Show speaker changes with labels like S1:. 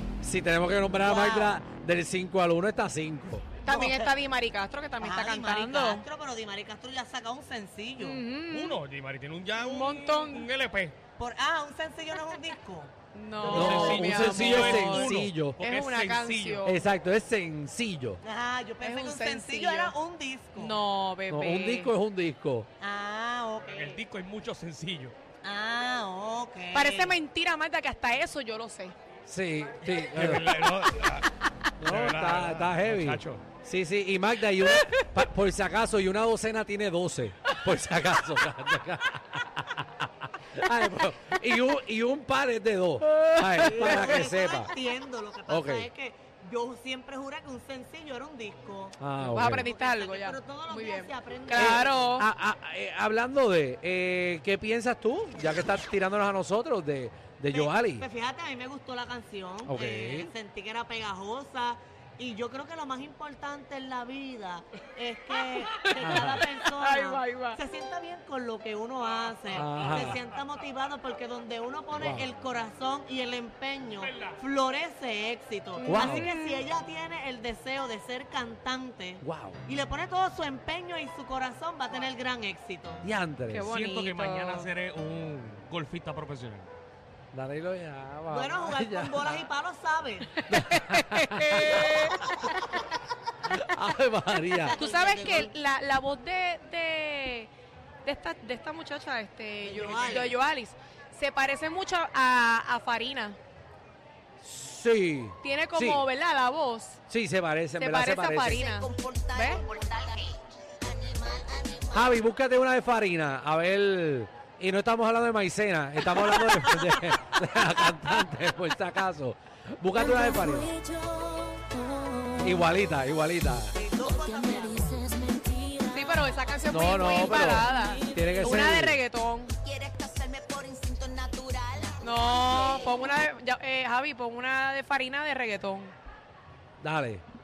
S1: Si tenemos que nombrar
S2: Wow.
S1: a Magda del 5 al 1 está 5.
S3: También está Di Mari Castro, que también está cantando.
S2: Di Mari Castro, pero Di Mari Castro ya saca un sencillo.
S3: Ujú.
S4: Uno, y Mari tiene un, ya un,
S3: montón.
S4: Un LP.
S2: Por, ah, un sencillo no es un disco.
S3: No,
S1: No,
S3: mi
S1: un sencillo
S3: amor.
S1: es sencillo.
S4: Porque
S3: Es una
S4: sencillo.
S3: canción.
S1: Exacto, es sencillo.
S2: Ah, yo pensé que
S3: Es un
S2: un sencillo,
S3: sencillo.
S2: era un disco.
S3: No, bebé.
S1: No, un disco es un disco.
S2: Ah,
S4: En el
S2: ok.
S4: disco hay muchos sencillos.
S2: Ah, ok.
S3: Parece mentira, Marta, que hasta eso yo lo sé.
S1: Sí, sí.
S4: De
S1: claro.
S4: verdad, no, ah,
S1: No,
S4: de verdad,
S1: está, está heavy.
S4: muchacho.
S1: Sí, sí, y Magda, y una, pa- por si acaso, y una docena tiene 12. Por si acaso. Ay, pero- y, un, y un par es de dos. Ay, para
S2: Pero
S1: que
S2: eso
S1: sepa.
S2: No entiendo, lo que pasa
S1: Ok.
S2: es que yo siempre juré que un sencillo era un disco.
S1: Ah,
S3: Vas
S1: ok.
S3: a aprender. Aprendiste algo ya.
S2: Pero todos los
S3: Muy
S2: días
S3: bien.
S2: se aprende.
S3: Claro.
S1: Ah, ah, eh, hablando de, eh, ¿qué piensas tú? Ya que estás tirándonos a nosotros de, de
S2: Pe-
S1: Yoali.
S2: Pues fíjate, a mí me gustó la canción.
S1: Ok.
S2: eh, sentí que era pegajosa. Y yo creo que lo más importante en la vida es que, que cada persona
S3: Ahí va, ahí va.
S2: se sienta bien con lo que uno hace,
S1: Ajá.
S2: se sienta motivado porque donde uno pone
S1: Wow.
S2: el corazón y el empeño, florece éxito.
S1: Wow.
S2: Así que si ella tiene el deseo de ser cantante
S1: Wow.
S2: y le pone todo su empeño y su corazón, va a tener gran éxito.
S1: Diantre.
S3: Qué bueno.
S4: Siento que
S3: bonito.
S4: mañana seré un golfista profesional.
S1: Danilo ya, va.
S2: Bueno, jugar
S1: ya.
S2: con bolas y palos, ¿sabes?
S3: Eh,
S1: Ave María.
S3: Tú sabes que la, la voz de, de, de esta, de esta muchacha, este,
S2: De
S3: Yo-
S2: Yoalis.
S3: de Yoalis, se parece mucho a, a Farina.
S1: Sí.
S3: Tiene como,
S1: Sí.
S3: ¿verdad? La voz.
S1: Sí, se parece, en
S3: Se
S1: verdad se
S3: parece a
S1: parece.
S3: Farina.
S5: comportar,
S3: ¿Ves?
S5: comportar Animal, animal.
S1: Javi, búscate una de Farina. A ver. Y no estamos hablando de maicena, estamos hablando de, de- de la cantante, por si acaso. Búscate una de Farina. Igualita, igualita.
S3: Sí, pero esa canción
S1: No,
S3: fue
S1: no,
S3: muy
S1: pero
S3: parada.
S1: tiene que
S3: Una
S1: ser-
S3: de reggaetón.
S5: Quieres casarme por instinto natural.
S3: No, pon una de, ya, eh, Javi, pon una de farina de reggaetón.
S1: Dale,